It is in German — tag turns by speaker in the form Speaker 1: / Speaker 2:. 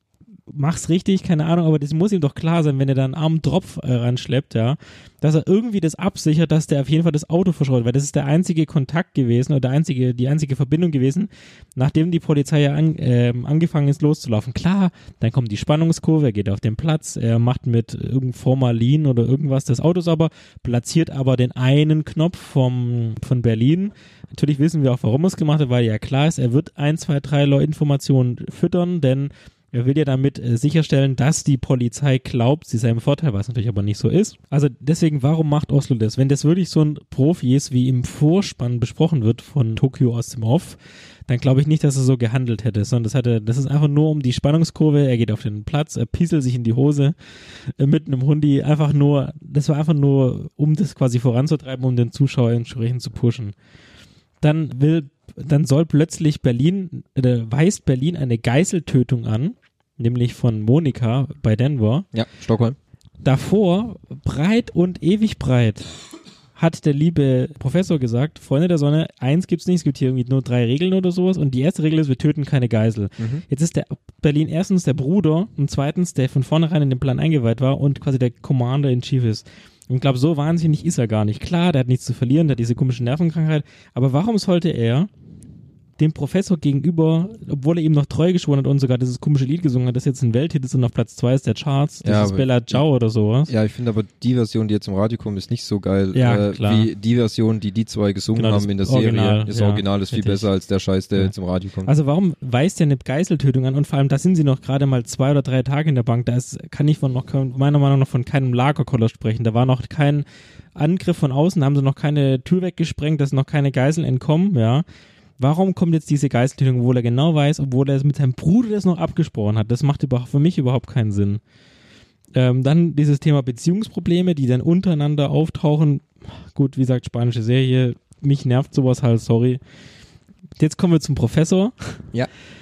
Speaker 1: mach's richtig, keine Ahnung, aber das muss ihm doch klar sein, wenn er da einen armen Tropf äh, ranschleppt, ja, dass er irgendwie das absichert, dass der auf jeden Fall das Auto verschrottet, weil das ist der einzige Kontakt gewesen oder der einzige, die einzige Verbindung gewesen, nachdem die Polizei ja an, ähm, angefangen ist loszulaufen. Klar, dann kommt die Spannungskurve, er geht auf den Platz, er macht mit irgendeinem Formalin oder irgendwas das Auto sauber, platziert aber den einen Knopf vom, von Berlin. Natürlich wissen wir auch, warum er es gemacht hat, weil ja klar ist, er wird ein, zwei, drei Leute Informationen füttern, denn er will ja damit äh, sicherstellen, dass die Polizei glaubt, sie sei im Vorteil, was natürlich aber nicht so ist. Also deswegen, warum macht Oslo das? Wenn das wirklich so ein Profi ist, wie im Vorspann besprochen wird von Tokio aus dem Off, dann glaube ich nicht, dass er so gehandelt hätte, sondern das, hatte, das ist einfach nur um die Spannungskurve, er geht auf den Platz, er pieselt sich in die Hose äh, mit einem Hundi, einfach nur, das war einfach nur, um das quasi voranzutreiben, um den Zuschauer entsprechend zu pushen dann will, dann soll plötzlich Berlin, äh, weist Berlin eine Geißeltötung an, nämlich von Monika bei Denver.
Speaker 2: ja, Stockholm.
Speaker 1: Davor, breit und ewig breit, hat der liebe Professor gesagt, Freunde der Sonne, eins gibt's nicht, es gibt hier irgendwie nur drei Regeln oder sowas und die erste Regel ist, wir töten keine Geisel.
Speaker 2: Mhm.
Speaker 1: Jetzt ist der Berlin erstens der Bruder und zweitens der von vornherein in den Plan eingeweiht war und quasi der Commander in Chief ist. Und glaube, so wahnsinnig ist er gar nicht. Klar, der hat nichts zu verlieren, der hat diese komische Nervenkrankheit. Aber warum sollte er dem Professor gegenüber, obwohl er ihm noch treu geschworen hat und sogar dieses komische Lied gesungen hat, das jetzt ein Welthit ist und auf Platz 2 ist der Charts, das
Speaker 2: Ja,
Speaker 1: ist
Speaker 2: aber-
Speaker 1: Bella Ciao oder sowas.
Speaker 2: Ja, ich finde aber die Version, die jetzt im Radio kommt, ist nicht so geil
Speaker 1: Ja,
Speaker 2: äh,
Speaker 1: klar.
Speaker 2: wie die Version, die die zwei gesungen
Speaker 1: Genau, das
Speaker 2: haben in der
Speaker 1: Original,
Speaker 2: Serie. Das
Speaker 1: ja,
Speaker 2: Original ist viel
Speaker 1: richtig.
Speaker 2: besser als der Scheiß, der
Speaker 1: Ja.
Speaker 2: jetzt im Radio kommt.
Speaker 1: Also warum weist der eine Geiseltötung an? Und vor allem, da sind sie noch gerade mal zwei oder drei Tage in der Bank. Da ist, kann ich von noch kein- meiner Meinung nach von keinem Lagerkoller sprechen. Da war noch kein Angriff von außen, da haben sie noch keine Tür weggesprengt, da sind noch keine Geiseln entkommen, ja. Warum kommt jetzt diese Geiseltötung, obwohl er genau weiß, obwohl er es mit seinem Bruder das noch abgesprochen hat? Das macht überhaupt für mich überhaupt keinen Sinn. Ähm, dann dieses Thema Beziehungsprobleme, die dann untereinander auftauchen. Gut, wie gesagt, spanische Serie. Mich nervt sowas halt, sorry. Jetzt kommen wir zum Professor.
Speaker 2: Ja.